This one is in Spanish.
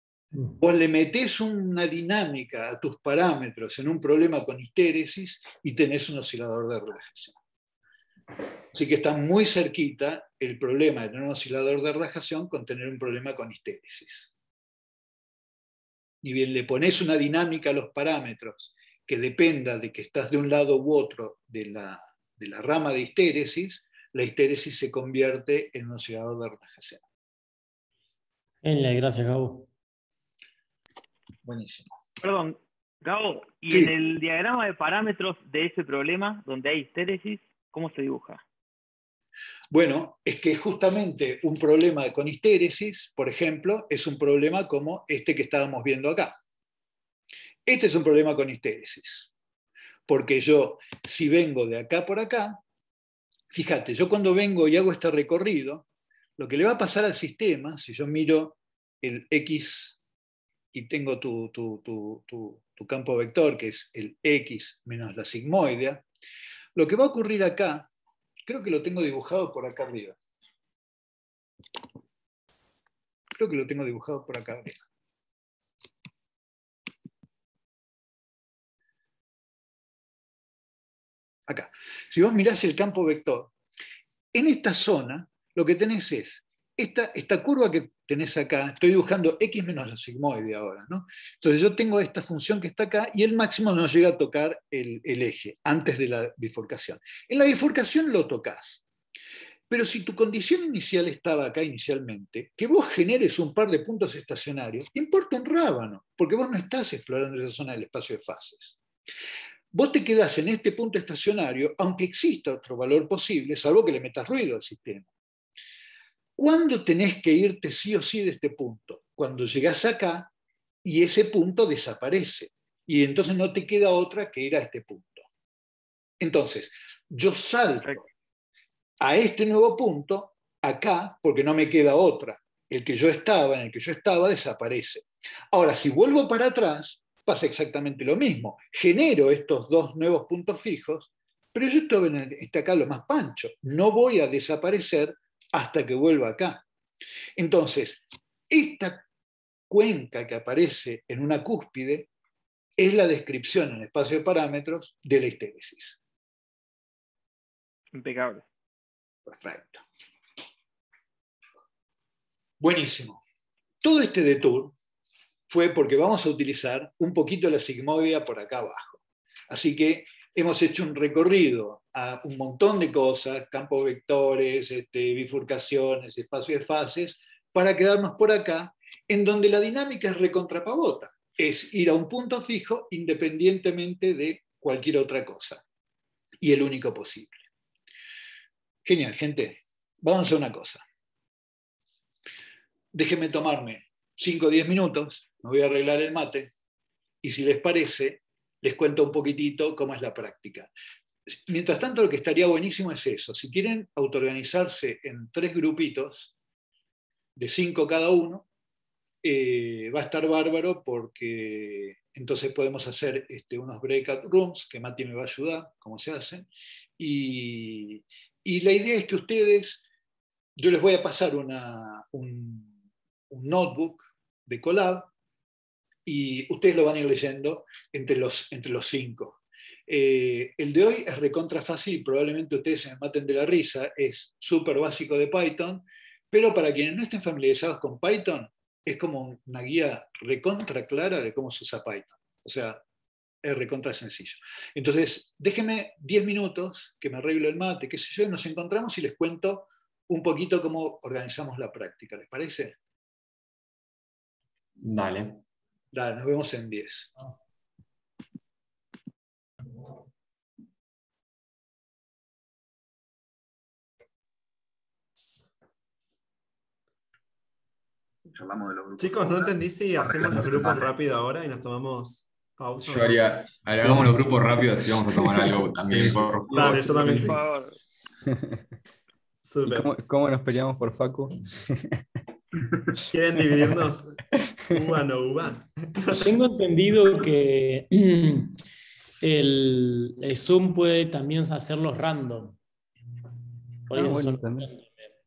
Mm. Vos le metés una dinámica a tus parámetros en un problema con histéresis y tenés un oscilador de relajación. Así que está muy cerquita el problema de tener un oscilador de relajación con tener un problema con histéresis. Y bien le pones una dinámica a los parámetros que dependa de que estás de un lado u otro de la, de la rama de histéresis, la histéresis se convierte en un oscilador de relajación. Genial, gracias, Gabo. Buenísimo. Perdón, Gabo, ¿y en el diagrama de parámetros de ese problema, donde hay histéresis, cómo se dibuja? Bueno, es que justamente un problema con histéresis, por ejemplo, es un problema como este que estábamos viendo acá. Este es un problema con histéresis. Porque yo, si vengo de acá por acá, Fíjate, yo cuando vengo y hago este recorrido, lo que le va a pasar al sistema, si yo miro el X y tengo tu, campo vector, que es el X menos la sigmoidea, lo que va a ocurrir acá, creo que lo tengo dibujado por acá arriba. Creo que lo tengo dibujado por acá arriba. acá. Si vos mirás el campo vector, en esta zona lo que tenés es esta, esta curva que tenés acá, estoy dibujando x menos la sigmoide ahora, ¿no? Entonces yo tengo esta función que está acá y el máximo no llega a tocar el, el eje antes de la bifurcación. En la bifurcación lo tocas. Pero si tu condición inicial estaba acá inicialmente, que vos generes un par de puntos estacionarios, importa un rábano, porque vos no estás explorando esa zona del espacio de fases. Vos te quedás en este punto estacionario, aunque exista otro valor posible, salvo que le metas ruido al sistema. ¿Cuándo tenés que irte sí o sí de este punto? Cuando llegás acá y ese punto desaparece. Y entonces no te queda otra que ir a este punto. Entonces, yo salto a este nuevo punto acá porque no me queda otra. El que yo estaba, en el que yo estaba, desaparece. Ahora, si vuelvo para atrás, pasa exactamente lo mismo. Genero estos dos nuevos puntos fijos, pero yo estoy en este acá lo más pancho. No voy a desaparecer hasta que vuelva acá. Entonces, esta cuenca que aparece en una cúspide es la descripción en espacio de parámetros de la histéresis. Impecable. Perfecto. Buenísimo. Todo este detour fue porque vamos a utilizar un poquito la sigmoidea por acá abajo. Así que hemos hecho un recorrido a un montón de cosas, campos vectores, este, bifurcaciones, espacio de fases, para quedarnos por acá, en donde la dinámica es recontrapavota, es ir a un punto fijo independientemente de cualquier otra cosa, y el único posible. Genial, gente. Vamos a una cosa. Déjenme tomarme 5 o 10 minutos, me voy a arreglar el mate, y si les parece, les cuento un poquitito cómo es la práctica. Mientras tanto, lo que estaría buenísimo es eso. Si quieren autoorganizarse en tres grupitos, de cinco cada uno, eh, va a estar bárbaro porque entonces podemos hacer este, unos breakout rooms, que Mati me va a ayudar, cómo se hacen. Y, la idea es que ustedes, yo les voy a pasar un, un notebook de Colab y ustedes lo van a ir leyendo entre los, entre los cinco. Eh, el de hoy es recontra fácil, probablemente ustedes se maten de la risa, es súper básico de Python, pero para quienes no estén familiarizados con Python, es como una guía recontra clara de cómo se usa Python. O sea, es recontra sencillo. Entonces, déjenme 10 minutos que me arreglo el mate, qué sé yo, y nos encontramos y les cuento un poquito cómo organizamos la práctica. ¿Les parece? Dale. Dale, nos vemos en 10. Charlamos de los grupos. Chicos, no entendí si hacemos los grupos rápido ahora y nos tomamos pausa. Yo haría, hagamos los grupos rápidos y vamos a tomar algo también. Por, Dale, yo también sí. Por favor. ¿Y Súper. cómo, cómo nos peleamos por Facu? ¿Quieren dividirnos? Uva no uva. Tengo entendido que el, el Zoom puede también hacerlos random. Por Ah, eso bueno, son- también.